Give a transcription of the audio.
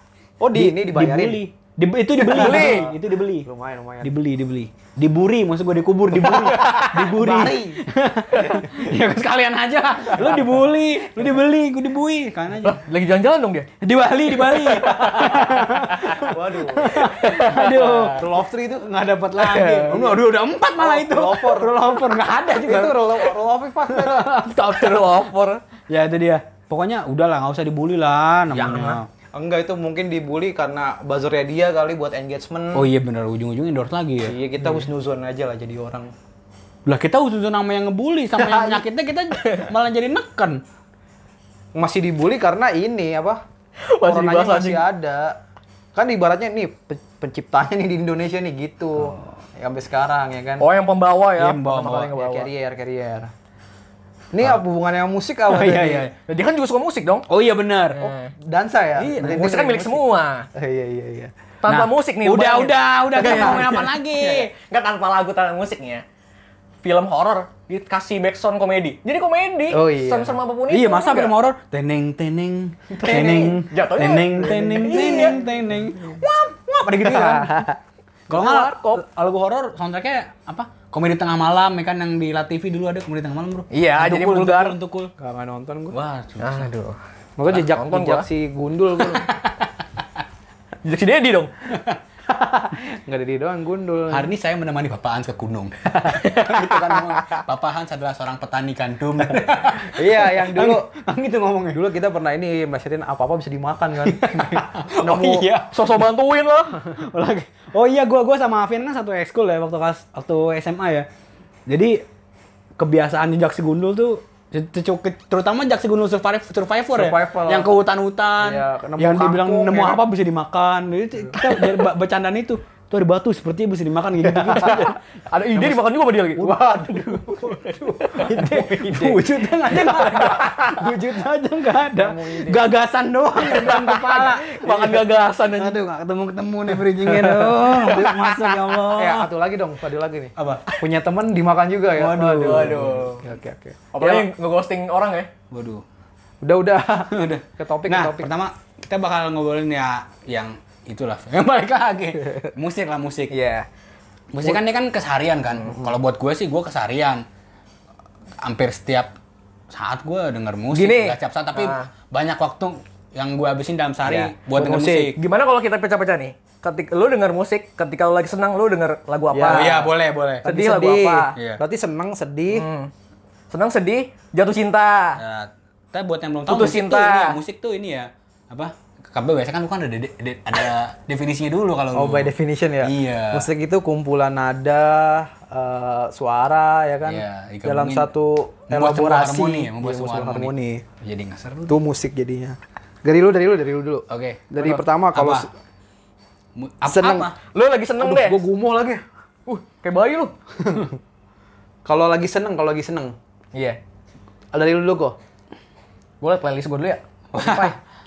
Oh di, ini dibayarin. Dibully. Di- itu dibeli, itu dibeli. Lumayan lumayan. Dibeli, dibeli. Diburi, maksud gue dikubur, diburi. diburi. Bari. ya sekalian aja lah. Lu dibully, lu dibeli, gue dibui. Kan aja. Lagi jalan-jalan dong dia. Di Bali, di Bali. Waduh. Aduh. Rule of three itu nggak dapat lagi. Iya. Lu udah udah empat malah itu. Roll over. Roll over nggak ada juga. itu rule, rule of three faktor. After lover. Ya itu dia. Pokoknya udahlah nggak usah dibully lah Jangan. namanya. Enggak itu mungkin dibully karena buzzernya dia kali buat engagement. Oh iya bener ujung-ujungnya endorse lagi ya. Iya kita husnuzon aja lah jadi orang. Lah kita usus sama yang ngebully sama yang menyakitnya kita malah jadi neken. Masih dibully karena ini apa? Masih Coronanya dibahas, masih anjing. ada. Kan ibaratnya nih pe- penciptanya nih di Indonesia nih gitu. Ya, sampai sekarang ya kan. Oh yang pembawa ya. Yang bawa- pertama kali Ya, yang bawa. carrier, carrier. Ini apa hubungannya sama musik apa? Oh iya tadi? iya. Nah, dia kan juga suka musik dong. Oh iya benar. Nah, Dansa ya? iya, Berarti musik kan ini milik semua. Oh, iya iya iya. Tanpa Nah, musik nih. Udah bayangin. udah udah kita Iya. ngomongin apa lagi? Iya, iya. Nggak tanpa lagu tanpa musiknya. Film horor dikasih background komedi. Jadi komedi. Oh, iya. Serem serem apapun itu. Iya masa enggak? film horor teneng teneng teneng Jatuhnya- teneng teneng teneng Iya. teneng wap wap ada gitu kan. Kalau nggak lagu horor soundtracknya apa? Komedi tengah malam ya kan yang di La TV dulu ada komedi tengah malam bro. Iya, Untuk jadi cool, untuk vulgar. cool, Untuk cool. Gak, nggak nonton gue. Wah, cuy. Aduh. Makanya jejak, nonton jejak gua. si Gundul gue. Jadi si Dedi dong. Enggak dari doang Gundul. Hari ini saya menemani Bapak Hans ke gunung. gitu kan ngomong. Bapak Hans adalah seorang petani gandum. iya, yang dulu Kan gitu ngomongnya. dulu kita pernah ini masihin apa-apa bisa dimakan kan. Oh iya. Sosok bantuin lah. Lagi- Oh iya, gua gua sama Avian kan satu ekskul ya waktu kelas waktu SMA ya. Jadi kebiasaan jejak si gundul tuh cecuk- terutama jak si gundul survive- survivor, Survival. ya yang ke hutan-hutan Iya, nemu yang dibilang kangkung, nemu ya. apa bisa dimakan jadi c- kita dari ba- bercandaan itu tuh ada batu sepertinya bisa dimakan gitu gitu Ada ide dimakan juga sama dia lagi. Waduh. wujudnya aja nggak ada wujudnya aja nggak ada gagasan doang yang Iya, dalam kepala Makan Iya. gagasan aja. aduh nggak ketemu ketemu nih bridgingnya dong masuk ya Allah Eh, satu lagi dong, satu lagi nih. apa Punya teman dimakan juga ya. Waduh. Waduh. Oke, oke, oke. Apalagi nge-ghosting orang ya. waduh Udah, udah. udah Ke topik, nah ke topik. pertama kita bakal ngobrolin ya yang itulah yang balik lagi musik lah musik Iya. musik kan ini kan keseharian kan Hmm. kalau buat gue sih gue keseharian hampir setiap saat gue denger musik Gini. nggak setiap saat tapi Ah. banyak waktu yang gue habisin dalam sehari Iya, buat, denger musik, Gimana kalau kita pecah-pecah nih? Ketika lu denger musik, ketika lu lagi senang lu denger lagu apa? Ya. oh iya boleh boleh Sedih lagu apa? Iya. Berarti seneng, sedih. Hmm. Senang sedih, jatuh cinta. Ya, tapi buat yang belum tahu Putus musik cinta. tuh ini ya, musik tuh ini ya apa KB biasanya kan bukan ada de- de- ada definisinya dulu kalau Oh, lu. by definition ya. Iya. Musik itu kumpulan nada, eh, suara ya kan. Iya, digabungin. Dalam satu Membuat sebuah elaborasi. harmoni ya, Iya, membuat sebuah harmoni. jadi nggak seru Itu musik jadinya. Dari lu, dari lu, dari lu dulu. Oke. Dari pertama kalau Apa? se- Mu- apa, Seneng. apa? Lu lagi seneng Aduh, deh. gua gumoh lagi. Uh, kayak bayi lu. Kalau lagi seneng, kalau lagi seneng. Iya. Dari lu dulu kok. Gue liat playlist gue dulu ya. Spotify.